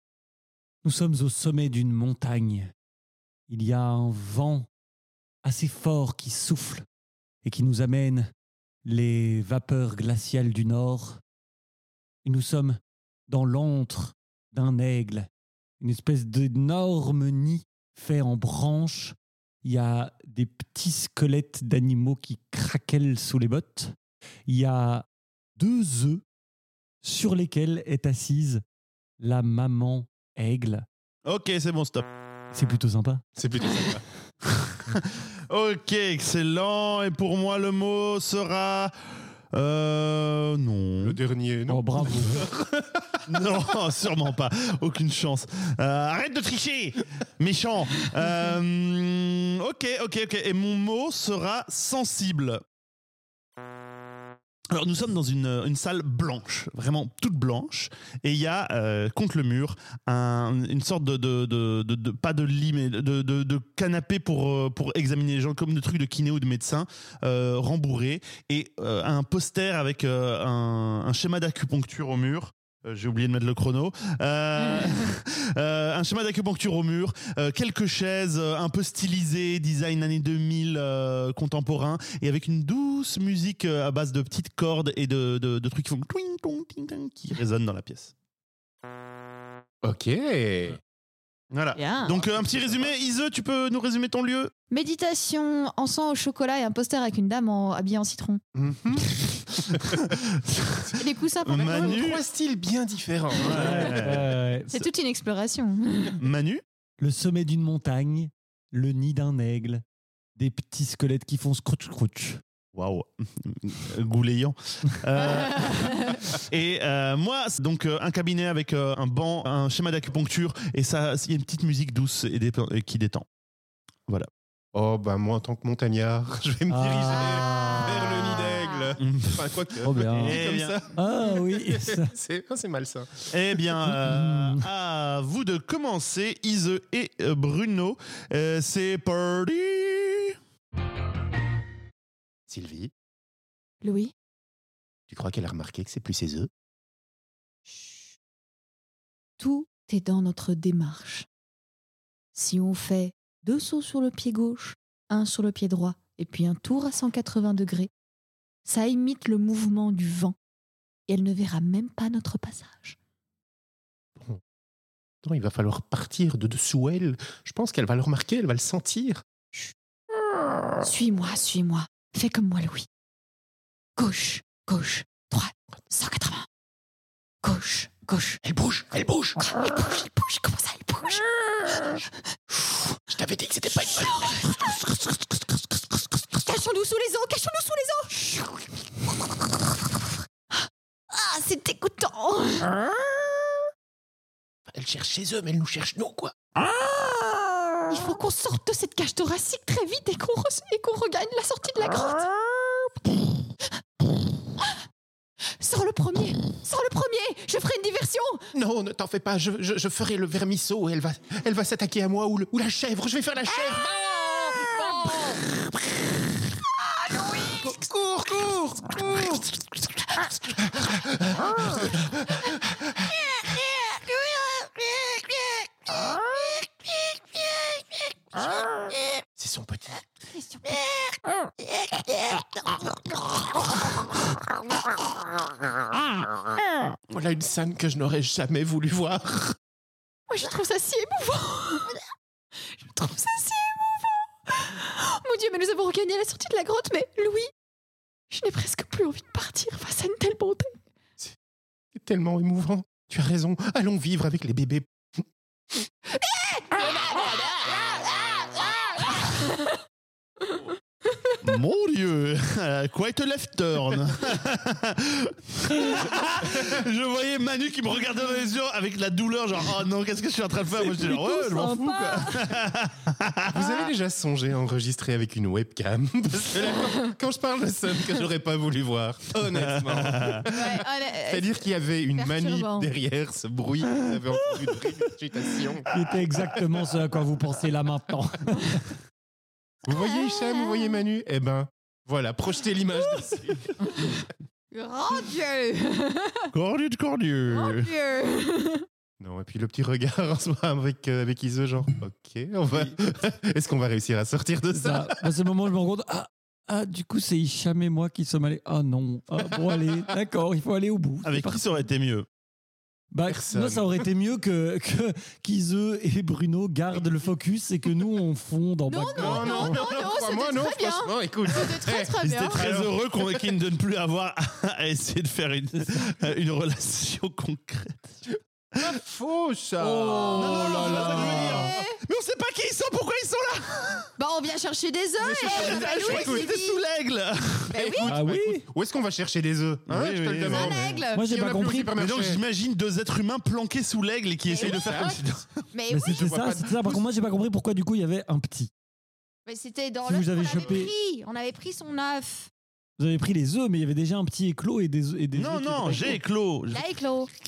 Nous sommes au sommet d'une montagne. Il y a un vent assez fort qui souffle et qui nous amène les vapeurs glaciales du nord. Et nous sommes dans l'antre d'un aigle, une espèce d'énorme nid fait en branches. Il y a des petits squelettes d'animaux qui craquellent sous les bottes. Il y a deux œufs sur lesquels est assise la maman aigle. Ok, c'est bon, stop. Mmh. C'est plutôt sympa. C'est plutôt sympa. Ok, excellent. Et pour moi, le mot sera. Euh. Non. Le dernier, non. Oh, bravo. Non, sûrement pas. Aucune chance. Euh, arrête de tricher, méchant. Euh, ok, ok, ok. Et mon mot sera sensible. Alors nous sommes dans une, une salle blanche, vraiment toute blanche, et il y a euh, contre le mur un- une sorte de, de, de- de- de- pas de lit mais de, de- de canapé pour euh, pour examiner les gens comme le truc de kiné ou de médecin euh, rembourré et euh, un poster avec euh, un, un schéma d'acupuncture au mur euh, J'ai oublié de mettre le chrono. Euh, euh, un schéma d'acupuncture au mur, euh, quelques chaises euh, un peu stylisées, design années 2000 euh, contemporain, et avec une douce musique euh, à base de petites cordes et de, de- de trucs qui font twing, twing, twing, twing, qui résonnent dans la pièce. Ok. Voilà. Bien. Donc euh, un petit résumé. Ise, tu peux nous résumer ton lieu Méditation, encens au chocolat et un poster avec une dame en- habillée en citron. Mm-hmm. Et les coussins pour mettre- Manu. Trois styles bien différents. Ouais. C'est toute une exploration. Manu Le sommet d'une montagne, le nid d'un aigle, des petits squelettes qui font scrouch-scrouch. Waouh, gouléant. Euh, et euh, moi, c'est donc euh, un cabinet avec euh, un banc, un schéma d'acupuncture, et ça, il y a une petite musique douce et, dé- et qui détend. Oh, bah, moi, en tant que montagnard, je vais me diriger Ah. vers le nid d'aigle. Enfin, quoi que. Trop bien. dit Eh comme bien. ça. Ah oui, ça. c'est oh, c'est malsain. Eh bien, euh, à vous de commencer, Ise et euh, Bruno. Euh, c'est party Sylvie, Louis tu crois qu'elle a remarqué que c'est plus ses œufs Chut. Tout est dans notre démarche. Si on fait deux sauts sur le pied gauche, un sur le pied droit, et puis un tour à 180 degrés, ça imite le mouvement du vent. Et elle ne verra même pas notre passage. Non, il va falloir partir de dessous elle. Je pense qu'elle va le remarquer, elle va le sentir. Suis-moi, suis-moi. Fais comme moi, Louis. Gauche, gauche, droite, 180. Gauche, gauche. Elle bouge, elle bouge. Ah, il bouge, il bouge, comment ça, il bouge Je t'avais dit que c'était pas une bonne. Cachons-nous sous les eaux, cachons-nous sous les eaux Ah, c'est écoutant Elle cherche chez eux, mais elle nous cherche nous, quoi. Il faut qu'on sorte de cette cage thoracique très vite et qu'on re- et qu'on regagne la sortie de la grotte Sors le premier Sors le premier Je ferai une diversion Non, ne t'en fais pas, je, je- je ferai le vermisseau et elle va, elle va s'attaquer à moi ou, le- ou la chèvre. Je vais faire la chèvre. Cours, cours, cours. C'est son petit. Voilà une scène que je n'aurais jamais voulu voir. Moi, je trouve ça si émouvant Je trouve ça si émouvant Mon Dieu, mais nous avons regagné la sortie de la grotte, mais Louis, je n'ai presque plus envie de partir face à une telle bonté C'est tellement émouvant. Tu as raison. Allons vivre avec les bébés. Mon Dieu Euh, Quite a left turn Je voyais Manu qui me regardait dans les yeux avec la douleur, genre « Oh non, qu'est-ce que je suis en train de faire ?» Moi, je dis « Ouais, je m'en fous, quoi Vous avez déjà songé à enregistrer avec une webcam Parce que là, quand- quand je parle de scène que j'aurais pas voulu voir, honnêtement. C'est-à-dire qu'il y avait une manip Perturbant. derrière ce bruit. Vous avez entendu de régurgitation. C'était exactement ce à quoi vous pensez là maintenant. Vous voyez Hicham, vous voyez Manu Eh ben, voilà, projetez l'image dessus. euh, Grand Dieu « Cordieux, cordieux Non, et puis le petit regard en soi avec, euh, avec Iso, genre, ok, on va... est-ce qu'on va réussir à sortir de Ça, ça à ce moment, je me rends compte. Ah, ah, du coup, c'est Hicham et moi qui sommes allés. Ah non. Ah, bon, allez, d'accord, il faut aller au bout. » C'est Avec parti. qui ça aurait été mieux Bah, Personne. moi, ça aurait été mieux que que- qu'Iseu et Bruno gardent le focus et que nous, on fonde en Non, bac- non, non, non, non, crois-moi, c'était non, très bien. franchement, écoute. C'était très très Ils étaient bien très Alors- heureux qu'on- qu'ils ne donnent plus à avoir à essayer de faire une, euh, une relation concrète. Faux, ça Oh non, là non, ça veut là. dire- Mais on sait pas qui ils sont, pourquoi ils sont là Bah on vient chercher des œufs et bah, Je crois Louis, qu'ils il étaient dit- sous l'aigle Bah oui, Ah oui. Où est-ce qu'on va chercher des œufs hein, Oui, Je te oui, le oui. demande. un aigle Moi, j'ai Il y en pas a plus au compris. Mais donc supermarché. j'imagine deux êtres humains planqués sous l'aigle et qui essayent de oui, faire comme si... mais Mais oui, c'était je vois ça, pas de c'était ça. Par contre, moi, j'ai pas compris pourquoi du coup il y avait un petit. mais c'était dans Vous l'œuf qu'on avez avait chopé- pris On avait pris son œuf Vous avez pris les œufs, mais il y avait déjà un petit éclos et des et des. Non, œufs qui non, étaient j'ai éclos. Là, Éclos